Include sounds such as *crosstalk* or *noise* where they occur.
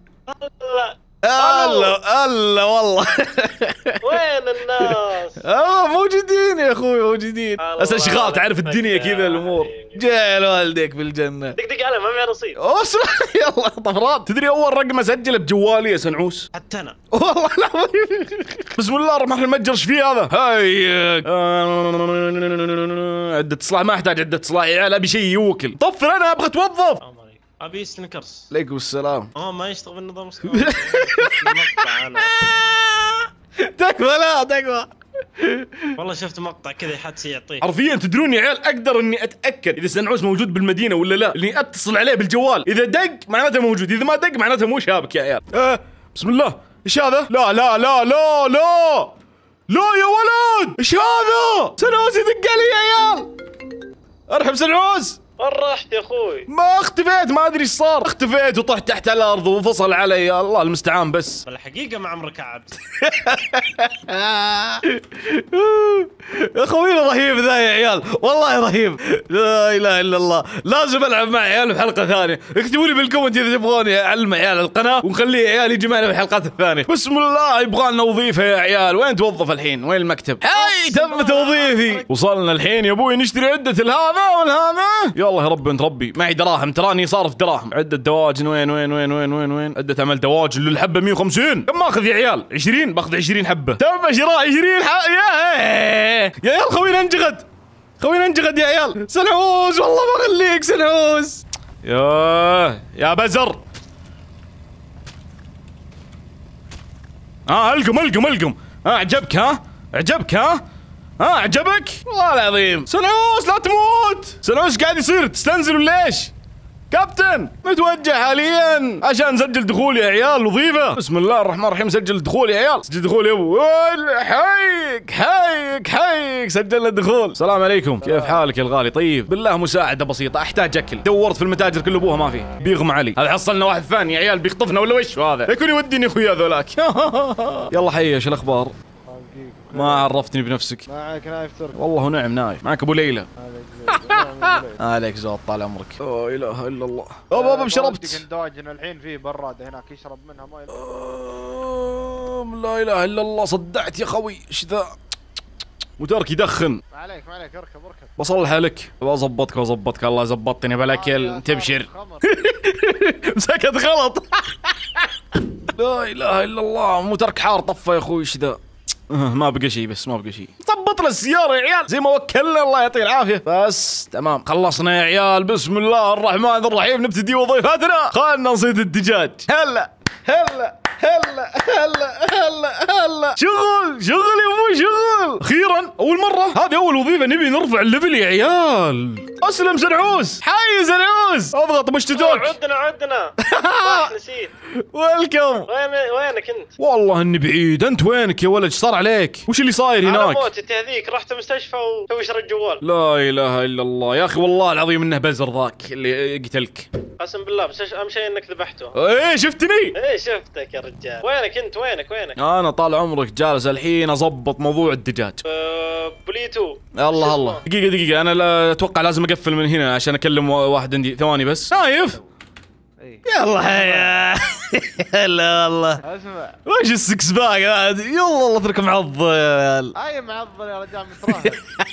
هلا. الله. الله والله. وين الناس؟ *laughs* آه موجودين يا أخوي موجودين. بس اشغال تعرف الدنيا يا كذا الأمور. جعل والديك بالجنه دق دق علي ما معي رصيد اوسع يلا طفرات. تدري أول رقم أسجله بجوالي يا سنعوس؟ حتى أنا. والله العظيم. *laughs* بسم الله الرحمن الرحيم المتجر إيش فيه هذا؟ هيك عدة اصلاح ما أحتاج عدة اصلاح يا عيال أبي شيء يوكل. طفر أنا أبغى اتوظف أبي سنيكرز عليكم السلام. آه ما يشتغل بالنظام *laughs* *laughs* تكفى لا تكفى. والله شفت مقطع كذا حدسي يعطيه. حرفيا تدرون يا عيال أقدر إني أتأكد إذا سنعوس موجود بالمدينة ولا لا إني أتصل عليه بالجوال. إذا دق معناته موجود. إذا ما دق معناته مو شابك يا عيال. آه بسم الله. إيش هذا؟ لا لا لا لا لا. لا يا ولد! إيش هذا؟ سنعوس يدق علي يا عيال. ارحب سنعوس وين رحت يا أخوي؟ ما اختفيت ما أدري إيش صار. اختفيت وطحت تحت الأرض وفصل علي. الله المستعان بس. *laughs* بالحقيقة ما عمرك عبد يا خوينا رهيب ذا يا عيال. والله رهيب. لا إله إلا الله. لازم ألعب مع عيال بحلقه ثانية. اكتبوا لي بالكومنت إذا تبغوني أعلم عيال القناة ونخليه عيال يجي معنا في الحلقات الثانية. بسم الله يبغى لنا وظيفة يا عيال. وين توظف الحين؟ وين المكتب؟ هاي تم توظيفي. وصلنا الحين يا أبوي نشتري عدة الهذا والهذا. يلا. يا رب انت ربي. معي دراهم. تراني صارف دراهم. عدة دواجن وين وين وين وين وين وين. عدة عمل دواجن للحبه 150 كم ماخذ يا عيال؟ 20 باخذ 20 حبة. تم شراء 20 ح... يا يا عيال خوينا انجغد. خوينا انجغد يا عيال. سنعوز. والله ما اخليك سنعوز. يا يا بزر. ها ألقم ألقم ألقم. ها عجبك ها؟ عجبك ها؟ ها عجبك؟ والله العظيم. سنعوس لا تموت! سنعوس قاعد يصير تستنزل ولا إيش؟ كابتن متوجه حاليا عشان نسجل دخول يا عيال وظيفة. بسم الله الرحمن الرحيم سجل الدخول يا عيال. سجل دخول يا أبو. حيك حيك حيك سجلنا الدخول السلام عليكم. كيف حالك يا الغالي؟ طيب بالله مساعدة بسيطة أحتاج أكل. دورت في المتاجر كل أبوها ما في. بيغمى علي. هذا حصلنا واحد ثاني يا عيال بيخطفنا ولا وش؟ هذا يكون يوديني أخويا ذولاك. *laughs* يلا حي إيش الأخبار؟ ما عرفتني بنفسك. معك نايف ترك والله ونعم نايف. معك أبو ليلى. *laughs* عليك عليك زود طال عمرك. لا إله إلا الله. اوب اوب شربت. دواجن الحين في براد هناك يشرب منها ماي. أم، لا إله إلا الله. صدعت يا خوي. إيش ذا؟ وترك يدخن ما عليك ما عليك. اركب اركب. بصلح لك. بظبطك وظبطك الله زبطني بالاكل تبشر. خمر. *laughs* مسكت غلط. لا إله إلا الله. مو ترك حار طفى يا أخوي إيش ذا؟ آه، ما بقى شيء بس ما بقى شيء ظبط لنا السيارة يا عيال. زي ما وكلنا الله يعطيه العافية. بس تمام. خلصنا يا عيال. بسم الله الرحمن الرحيم. نبتدي وظيفتنا. خلنا نصيد الدجاج. هلا هلا. هلا هلا هلا هلا. شغل شغل يا أبوي شغل. أخيرا أول مرة. هذه أول وظيفة نبي نرفع الليفل يا عيال. أسلم سنعوس حي سنعوس أضغط مشتتوك عدنا عدنا. *laughs* نسيت. ويلكم. وين وينك أنت؟ والله إني بعيد. أنت وينك يا ولد؟ إيش صار عليك؟ وش اللي صاير أنا هناك؟ موت. هذيك رحت المستشفى وتوشر الجوال. لا إله إلا الله. يا أخي والله العظيم إنه بزر ذاك اللي قتلك قسم بالله بس أهم شيء إنك ذبحته. إيه شفتني؟ إيه شفتك يا رجال وينك انت؟ وينك؟ وينك؟ أنا طال عمرك جالس الحين أضبط موضوع الدجاج. آه، بليتو الله الله اسمه؟ دقيقة دقيقة. أنا لا أتوقع لازم أقفل من هنا عشان أكلم واحد عندي. ثواني بس. شايف؟ اي يلا هيا هلا والله اسمع. وش السكس باك؟ يلا الله اترك معض يا عيال اي معضل يا رجال متراهن *laughs*